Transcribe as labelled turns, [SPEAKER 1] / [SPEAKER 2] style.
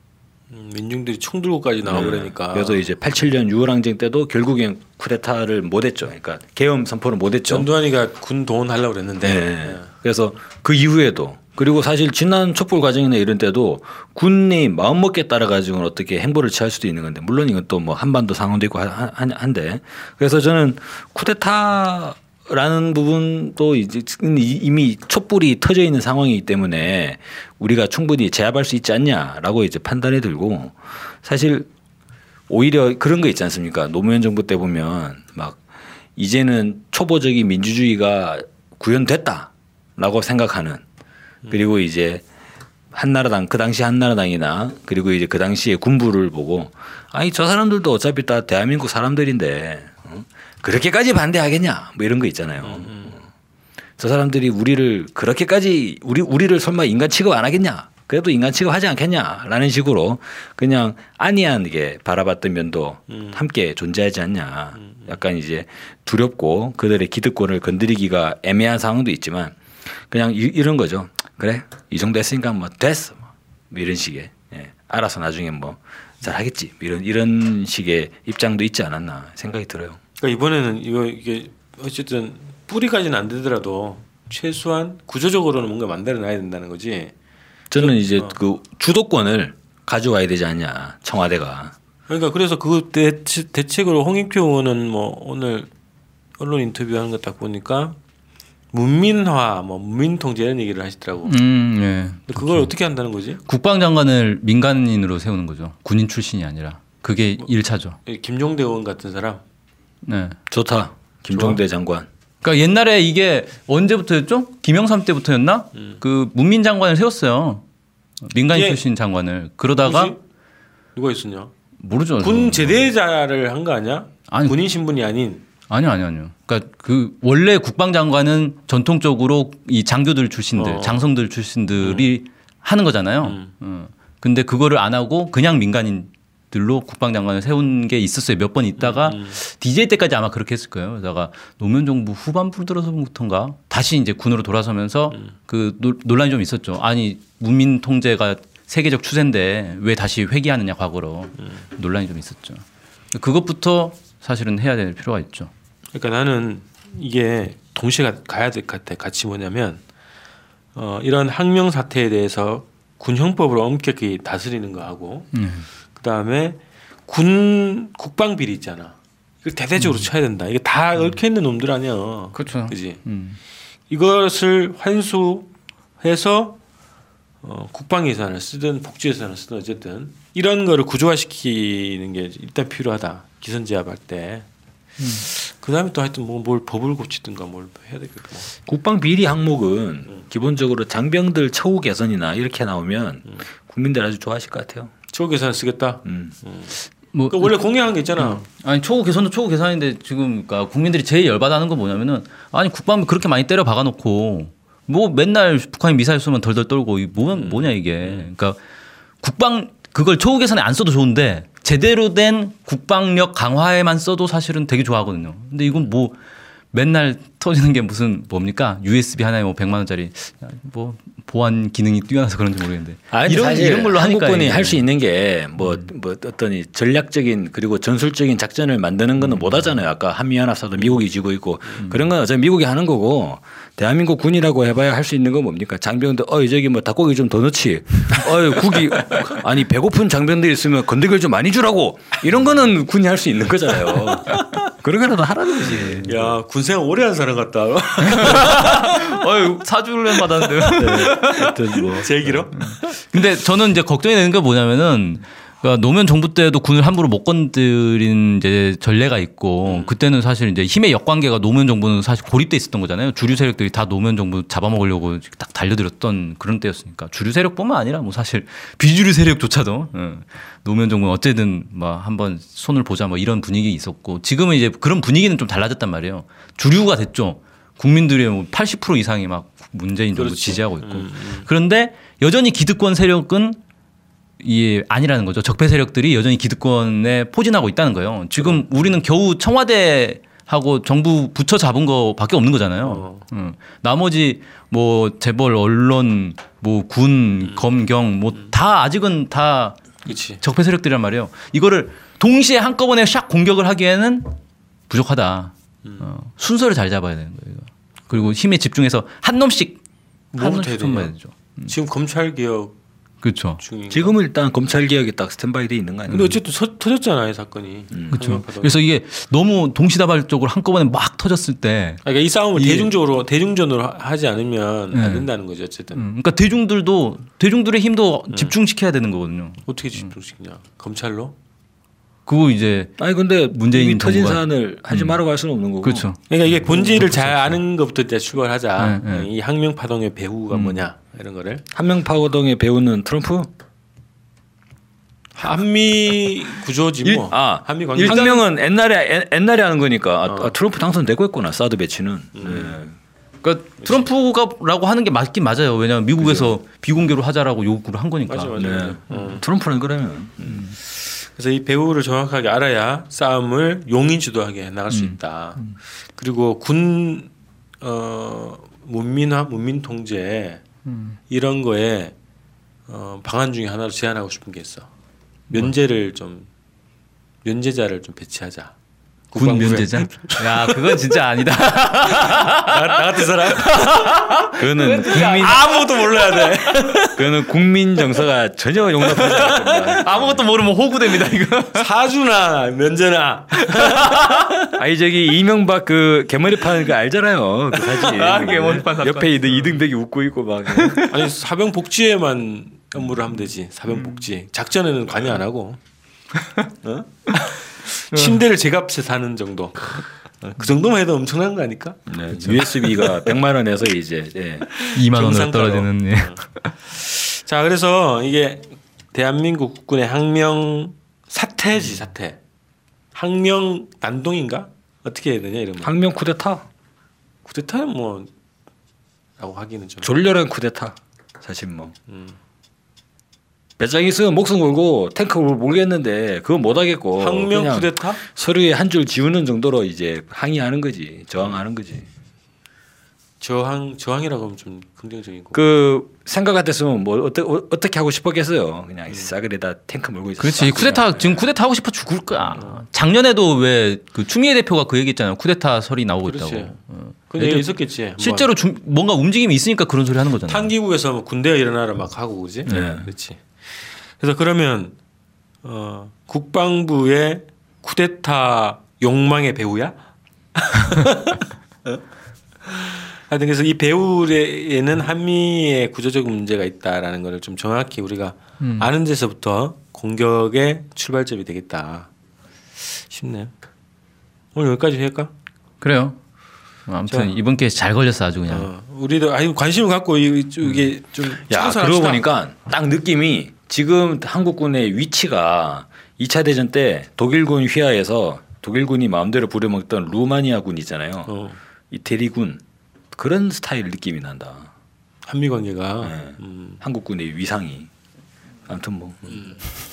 [SPEAKER 1] 음, 민중들이 총 들고까지 나와 그러니까
[SPEAKER 2] 네. 그래서 이제 87년 6월 항쟁 때도 결국엔 쿠데타를 못했죠. 그러니까 계엄 선포를 못했죠.
[SPEAKER 1] 전두환이가 군 동원하려고 그랬는데
[SPEAKER 2] 네. 그래서 그 이후에도 그리고 사실 지난 촛불 과정이나 이런 때도 군이 마음먹기에 따라 가지고는 어떻게 행보를 취할 수도 있는 건데 물론 이건 또 뭐 한반도 상황도 있고 한데 그래서 저는 쿠데타 라는 부분도 이제 이미 촛불이 터져 있는 상황이기 때문에 우리가 충분히 제압할 수 있지 않냐라고 이제 판단이 들고 사실 오히려 그런 거 있지 않습니까? 노무현 정부 때 보면 막 이제는 초보적인 민주주의가 구현됐다라고 생각하는 그리고 이제 한나라당 그 당시 한나라당이나 그리고 이제 그 당시에 군부를 보고 아니 저 사람들도 어차피 다 대한민국 사람들인데 어? 그렇게까지 반대하겠냐 뭐 이런 거 있잖아요. 어. 저 사람들이 우리를 그렇게까지 우리 우리를 설마 인간 취급 안 하겠냐? 그래도 인간 취급하지 않겠냐라는 식으로 그냥 안이하게 바라봤던 면도 함께 존재하지 않냐. 약간 이제 두렵고 그들의 기득권을 건드리기가 애매한 상황도 있지만 그냥 이, 이런 거죠. 그래? 이 정도 했으니까 뭐 됐어. 뭐. 이런 식의. 예. 알아서 나중에 뭐 잘하겠지. 이런 이런 식의 입장도 있지 않았나 생각이 들어요.
[SPEAKER 1] 그러니까 이번에는 이거 이게 어쨌든 뿌리까지는 안 되더라도 최소한 구조적으로는 뭔가 만들어놔야 된다는 거지.
[SPEAKER 2] 저는 이제 그 주도권을 가져와야 되지 않냐 청와대가.
[SPEAKER 1] 그러니까 그래서 그 대책, 대책으로 홍익표 의원은 뭐 오늘 언론 인터뷰하는 거딱 보니까 문민화, 뭐 문민 통제 이런 얘기를 하시더라고.
[SPEAKER 3] 음, 예.
[SPEAKER 1] 근데 그걸 어떻게 한다는 거지?
[SPEAKER 3] 국방장관을 민간인으로 세우는 거죠. 군인 출신이 아니라. 그게 일차죠
[SPEAKER 1] 이 김종대 의원 같은 사람.
[SPEAKER 3] 네.
[SPEAKER 2] 좋다 김종대 장관
[SPEAKER 3] 그러니까 옛날에 이게 언제부터였죠? 김영삼 때부터였나? 그 문민 장관을 세웠어요. 민간인
[SPEAKER 1] 예.
[SPEAKER 3] 출신 장관을. 그러다가
[SPEAKER 1] 누구지? 누가 있었냐?
[SPEAKER 3] 모르죠.
[SPEAKER 1] 군 제대자를 한 거 아니야?
[SPEAKER 3] 아니,
[SPEAKER 1] 군인 신분이 아닌.
[SPEAKER 3] 아니요, 아니요, 아니요. 그러니까 그 원래 국방장관은 전통적으로 이 장교들 출신들,
[SPEAKER 1] 어.
[SPEAKER 3] 장성들 출신들이 하는 거잖아요.
[SPEAKER 1] 음.
[SPEAKER 3] 어. 근데 그거를 안 하고 그냥 민간인들로 국방장관을 세운 게 있었어요. 몇 번 있다가
[SPEAKER 1] 음.
[SPEAKER 3] DJ 때까지 아마 그렇게 했을 거예요. 그러다가 노무현 정부 후반부로 들어서부터인가 다시 이제 군으로 돌아서면서
[SPEAKER 1] 음.
[SPEAKER 3] 그 노- 논란이 좀 있었죠. 아니 문민 통제가 세계적 추세인데 왜 다시 회귀하느냐 과거로
[SPEAKER 1] 음.
[SPEAKER 3] 논란이 좀 있었죠. 그것부터 사실은 해야 될 필요가 있죠.
[SPEAKER 1] 그러니까 나는 이게 동시에 가- 가야 될 것 같아. 같이 뭐냐면 어, 이런 항명 사태에 대해서 군 형법으로 엄격히 다스리는 거 하고
[SPEAKER 3] 음.
[SPEAKER 1] 그 다음에 군 국방 비리 있잖아. 이걸 대대적으로 쳐야 된다. 이게 다 얽혀 있는 놈들 아니야.
[SPEAKER 3] 음. 그렇죠.
[SPEAKER 1] 그지?
[SPEAKER 3] 음.
[SPEAKER 1] 이것을 환수해서 어, 국방 예산을 쓰든 복지 예산을 쓰든 어쨌든 이런 거를 구조화시키는 게 일단 필요하다. 기선 제압할 때. 그 다음에 또 하여튼 뭐 뭘 법을 고치든가 뭘 해야 되겠고.
[SPEAKER 2] 국방 비리 항목은 기본적으로 장병들 처우 개선이나 이렇게 나오면 국민들 아주 좋아하실 것 같아요.
[SPEAKER 1] 초과 예산을 쓰겠다.
[SPEAKER 2] 음.
[SPEAKER 1] 뭐그 원래 공약한 게 있잖아.
[SPEAKER 3] 아니 초고 개선도 초고 개선인데 지금 그러니까 국민들이 제일 열받아하는 건 뭐냐면은 아니 국방비 그렇게 많이 때려 박아놓고 뭐 맨날 북한이 미사일 쏘면 덜덜 떨고 이 뭐, 뭐냐 이게 그러니까 국방 그걸 초고 개선에 안 써도 좋은데 제대로 된 국방력 강화에만 써도 사실은 되게 좋아하거든요. 근데 이건 뭐 맨날 터지는 게 무슨 뭡니까 USB 하나에 뭐 100만 원짜리 뭐 보안 기능이 뛰어나서 그런지 모르겠는데
[SPEAKER 2] 아니,
[SPEAKER 3] 이런 이런 걸로
[SPEAKER 2] 한국군이. 할 수 있는 게뭐뭐 어떤 이 전략적인 그리고 전술적인 작전을 만드는 거는 못 하잖아요. 아까 한미 연합사도 미국이 지고 있고 그런 건 어차피 미국이 하는 거고 대한민국 군이라고 해봐야 할 수 있는 건 뭡니까? 장병들 어이 저기 뭐 닭고기 좀 더 넣지. 어이 국이 아니 배고픈 장병들 있으면 건더기를 좀 많이 주라고 이런 거는 군이 할 수 있는 거잖아요. 그런 거라도 하라는 거지.
[SPEAKER 1] 야 군생활 오래 한 사람 같다.
[SPEAKER 3] 어유 사주를 받았는데요.
[SPEAKER 2] 하여튼 뭐
[SPEAKER 1] 제일 길어?
[SPEAKER 3] 근데 저는 이제 걱정이 되는 게 뭐냐면은 그러니까 노무현 정부 때도 군을 함부로 못 건드린 이제 전례가 있고 그때는 사실 이제 힘의 역관계가 노무현 정부는 사실 고립돼 있었던 거잖아요. 주류 세력들이 다 노무현 정부 잡아먹으려고 딱 달려들었던 그런 때였으니까 주류 세력뿐만 아니라 뭐 사실 비주류 세력조차도 예. 노무현 정부는 어쨌든 뭐 한번 손을 보자 뭐 이런 분위기 있었고 지금은 이제 그런 분위기는 좀 달라졌단 말이에요. 주류가 됐죠. 국민들의 뭐 80% 이상이 막 문재인 정부
[SPEAKER 1] 그렇지.
[SPEAKER 3] 지지하고 있고 그런데 여전히 기득권 세력은 이 아니라는 거죠. 적폐 세력들이 여전히 기득권에 포진하고 있다는 거예요. 지금 우리는 겨우 청와대 하고 정부 부처 잡은 거밖에 없는 거잖아요. 음. 나머지 뭐 재벌, 언론, 뭐 군, 검경 뭐 다 아직은 다
[SPEAKER 1] 그렇지.
[SPEAKER 3] 적폐 세력들이란 말이에요. 이거를 동시에 한꺼번에 샥 공격을 하기에는 부족하다. 어, 순서를 잘 잡아야 되는 거예요. 그리고 힘에 집중해서 한 놈씩 한 놈씩 손봐야? 되죠.
[SPEAKER 1] 지금 검찰 개혁
[SPEAKER 3] 그렇죠.
[SPEAKER 2] 지금은 일단 검찰 개혁이 딱 스탠바이 돼 있는 거 아니에요?
[SPEAKER 1] 근데 어쨌든 서, 터졌잖아요 이 사건이.
[SPEAKER 3] 그렇죠.
[SPEAKER 1] 한명파도.
[SPEAKER 3] 그래서 이게 너무 동시다발적으로 한꺼번에 막 터졌을 때,
[SPEAKER 1] 그러니까 이 싸움을
[SPEAKER 3] 이게-
[SPEAKER 1] 대중적으로 대중전으로 하- 하지 않으면 안
[SPEAKER 3] 네.
[SPEAKER 1] 된다는 거죠 어쨌든.
[SPEAKER 3] 음, 그러니까 대중들도 대중들의 힘도 집중시켜야 되는 거거든요.
[SPEAKER 1] 어떻게 집중시키냐? 검찰로?
[SPEAKER 3] 그거 이제
[SPEAKER 2] 아니 근데
[SPEAKER 3] 문재인
[SPEAKER 2] 이미 터진 사안을 하지
[SPEAKER 3] 음.
[SPEAKER 2] 말라고 할 수는 없는 거고.
[SPEAKER 3] 그렇죠.
[SPEAKER 1] 그러니까 이게 본질을 잘 아는 것부터 이제 출발을 하자.
[SPEAKER 3] 네, 네.
[SPEAKER 1] 이 항명 파동의 배후가
[SPEAKER 3] 음.
[SPEAKER 1] 뭐냐 이런 거를
[SPEAKER 2] 한명 파고동에 배우는 트럼프.
[SPEAKER 1] 한미 구조지 뭐.
[SPEAKER 2] 아,
[SPEAKER 1] 한미 관계.
[SPEAKER 2] 일명은 옛날에 옛- 옛날에 하는 거니까 아,
[SPEAKER 1] 어.
[SPEAKER 2] 아, 트럼프 당선되고 있구나 사드 배치는.
[SPEAKER 3] 그러니까 트럼프가라고 하는 게 맞긴 맞아요. 왜냐하면 미국에서 비공개로 하자라고 요구를 한 거니까.
[SPEAKER 1] 맞아
[SPEAKER 2] 네.
[SPEAKER 1] 맞아.
[SPEAKER 2] 네.
[SPEAKER 1] 맞아. 어.
[SPEAKER 2] 트럼프는 그러면
[SPEAKER 1] 그래서 이 배후를 정확하게 알아야 싸움을 용인 주도하게 나갈
[SPEAKER 3] 음.
[SPEAKER 1] 수 있다. 그리고 군 어, 문민화, 문민 통제
[SPEAKER 3] 음.
[SPEAKER 1] 이런 거에 어, 방안 중에 하나로 제안하고 싶은 게 있어. 면제를 좀 면제자를 좀 배치하자.
[SPEAKER 3] 군. 면제자? 야, 그건 진짜 아니다.
[SPEAKER 1] 나, 나 같은 사람
[SPEAKER 2] 그거는 국민
[SPEAKER 1] 아무것도 몰라야 돼.
[SPEAKER 2] 그거는 국민 정서가 전혀 용납하지 않을 겁니다.
[SPEAKER 3] 아무것도 모르면 호구됩니다, 이거.
[SPEAKER 1] 사주나 면제나
[SPEAKER 2] 아니 저기 이명박 그 개머리 파는 거 알잖아요. 그 사진.
[SPEAKER 3] 아, 개머리 판 사건.
[SPEAKER 2] 옆에 이등 이등백이 웃고 있고 막.
[SPEAKER 1] 아니 사병 복지에만 업무를 하면 되지. 사병 복지 작전에는 관여 안 하고 어? 침대를 제 값에 사는 정도. 어, 그 정도만 해도 엄청난 거 아닐까?
[SPEAKER 2] 네, USB가 100만 원에서 이제 예.
[SPEAKER 3] 2만 원으로. 떨어지는. 예.
[SPEAKER 1] 자 그래서 이게 대한민국 국군의 항명 사태지 사태. 항명 난동인가? 어떻게 해야 되냐 이러면.
[SPEAKER 2] 항명 쿠데타.
[SPEAKER 1] 쿠데타는 뭐 라고 하기는 좀.
[SPEAKER 2] 졸렬한 쿠데타. 사실 뭐.
[SPEAKER 1] 음.
[SPEAKER 2] 배짱 있으면 목숨 걸고 탱크 몰겠는데 그거 못 하겠고
[SPEAKER 1] 항명
[SPEAKER 2] 그냥
[SPEAKER 1] 쿠데타?
[SPEAKER 2] 서류에 한 줄 지우는 정도로 이제 항의하는 거지 저항하는 거지
[SPEAKER 1] 저항 저항이라고 하면 좀 긍정적이고.
[SPEAKER 2] 그 생각 같았으면 뭐 어떠, 어, 어떻게 하고 싶었겠어요 그냥 싸그리다 탱크 몰고 있어
[SPEAKER 3] 그렇지. 쿠데타 지금 쿠데타 하고 싶어 죽을 거야. 작년에도 왜 그 추미애 대표가 그 얘기했잖아요. 쿠데타 설이 나오고
[SPEAKER 1] 그렇지.
[SPEAKER 3] 있다고. 어.
[SPEAKER 1] 그 있었겠지. 한번.
[SPEAKER 3] 실제로 중- 뭔가 움직임이 있으니까 그런 소리 하는 거잖아 요.
[SPEAKER 1] 탄기국에서 뭐 군대가 일어나라 막 하고 그지?
[SPEAKER 2] 네.
[SPEAKER 1] 그렇지. 그래서 그러면 어, 국방부의 쿠데타 욕망의 배우야? 어? 하여튼 그래서 이 배우에는 한미의 구조적 문제가 있다라는 것을 좀 정확히 우리가
[SPEAKER 3] 음.
[SPEAKER 1] 아는 데서부터 공격의 출발점이 되겠다 싶네요. 오늘 여기까지 할까?
[SPEAKER 3] 그래요. 어, 아무튼
[SPEAKER 1] 자.
[SPEAKER 3] 이번 기회에 잘 걸렸어 아주 그냥.
[SPEAKER 1] 어, 우리도 아니 관심을 갖고 이- 이게 좀
[SPEAKER 2] 야. 그러고 보니까 딱 느낌이 지금 한국군의 위치가 2차 대전 때 독일군 휘하에서 독일군이 마음대로 부려먹던 루마니아군 있잖아요.
[SPEAKER 1] 어,
[SPEAKER 2] 이태리군. 그런 스타일 느낌이 난다.
[SPEAKER 1] 한미 관계가.
[SPEAKER 2] 네.
[SPEAKER 1] 음,
[SPEAKER 2] 한국군의 위상이. 아무튼 뭐.